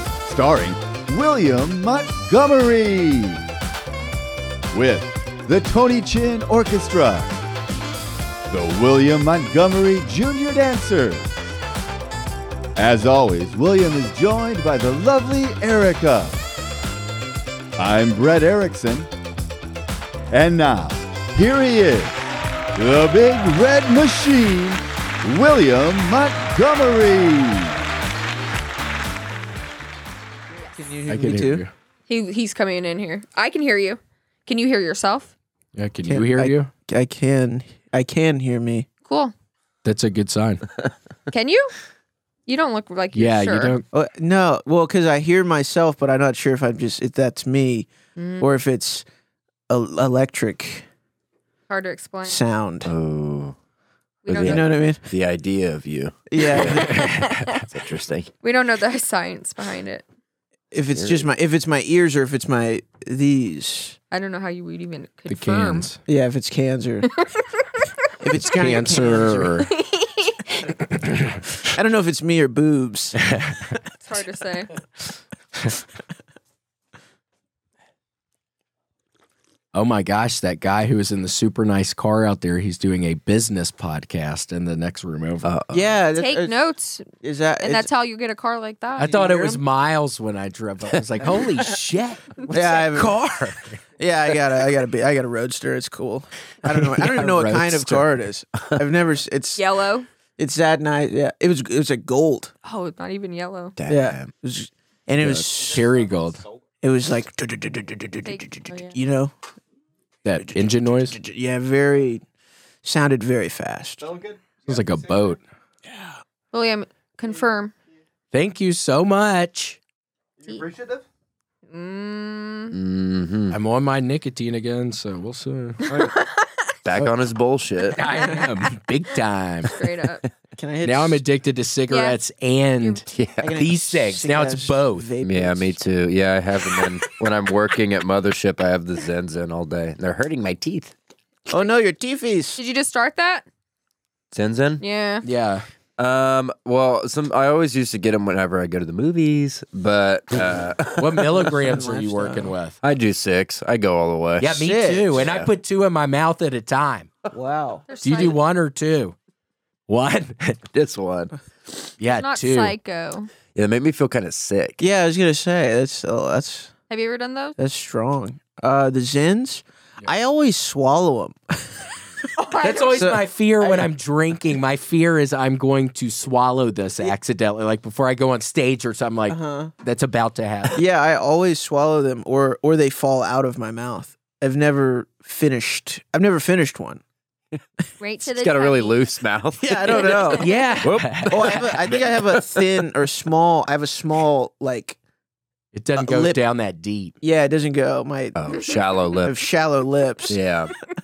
Starring William Montgomery. With the Tony Chin Orchestra, the William Montgomery Jr. Dancer. As always, William is joined by the lovely Erica. I'm Brett Erickson. And now, here he is, the big red machine, William Montgomery. Can you hear I me can hear too? you. He he's coming in here. I can hear you. Can you hear yourself? Yeah, can Can- you hear I- you? I can. I can hear me. Cool. That's a good sign. Can you? You don't look like you're yeah, sure. you don't. Oh, no, well, because I hear myself, but I'm not sure if I'm just if that's me Mm, or if it's a, electric hard to explain. sound. Oh, We don't you know, know what I mean? the idea of you. Yeah. That's interesting. we don't know the science behind it. if it's just my if it's my ears or if it's my these. I don't know how you would even The confirm. cans. Yeah, if it's cans or if it's kinda Cancer cans or- or I don't know if it's me or boobs. It's hard to say. Oh my gosh, that guy who was in the super nice car out there, he's doing a business podcast in the next room over. uh, Yeah. that- Take is- notes, Is that? and it's- that's how you get a car like that. I thought it hear was him? Miles when I drove up. I was like, holy shit. What's Yeah, I that haven't- car? Yeah, I got a, I got a, bi- I got a roadster. It's cool. I don't know. I don't even know what kind of Roadster. car it is. I've never. s- It's yellow. it's that night. Yeah, it was it was a gold. Oh, it's not even yellow. damn. Yeah, it was, and it was Kerrygold. it was like Fake- oh, yeah. you know That engine noise yeah very sounded very fast. sounds like a boat. William, confirm. Thank you so much. Mm, hmm I'm on my nicotine again, so we'll see. Back on his bullshit. I am big time. straight up. Can I hit? Now I'm s- addicted to cigarettes and I can hit these things. Now it's cigarettes, both. vape Yeah, pens. me too. Yeah, I have them. In, when I'm working at Mothership, I have the Zens in all day. They're hurting my teeth. Oh no, your teethies. Did you just start that? Zenzen? Yeah. Yeah. Um, well, some I always used to get them whenever I go to the movies, but uh, What milligrams are you Lifestyle. working with? I do six. I go all the way. Yeah, me Six. too. And I Yeah. put two in my mouth at a time. Wow. They're Do you do psych- one or two? One? this one. yeah, Not two. psycho. Yeah, it made me feel kind of sick. Yeah, I was gonna say that's oh, that's Have you ever done those? that's strong. Uh, the Zins, I always swallow them. That's always So- my fear when I'm drinking. My fear is I'm going to swallow this accidentally, like before I go on stage or something. Like Uh-huh. that's about to happen. Yeah, I always swallow them or or they fall out of my mouth. I've never finished I've never finished one. Right to the It's got a really tummy. loose mouth. Yeah, I don't know. yeah, oh, I, have a, I think I have a thin or small I have a small like it doesn't a go lip- down that deep. yeah, it doesn't go. My Oh, shallow I lip. have shallow lips. Yeah.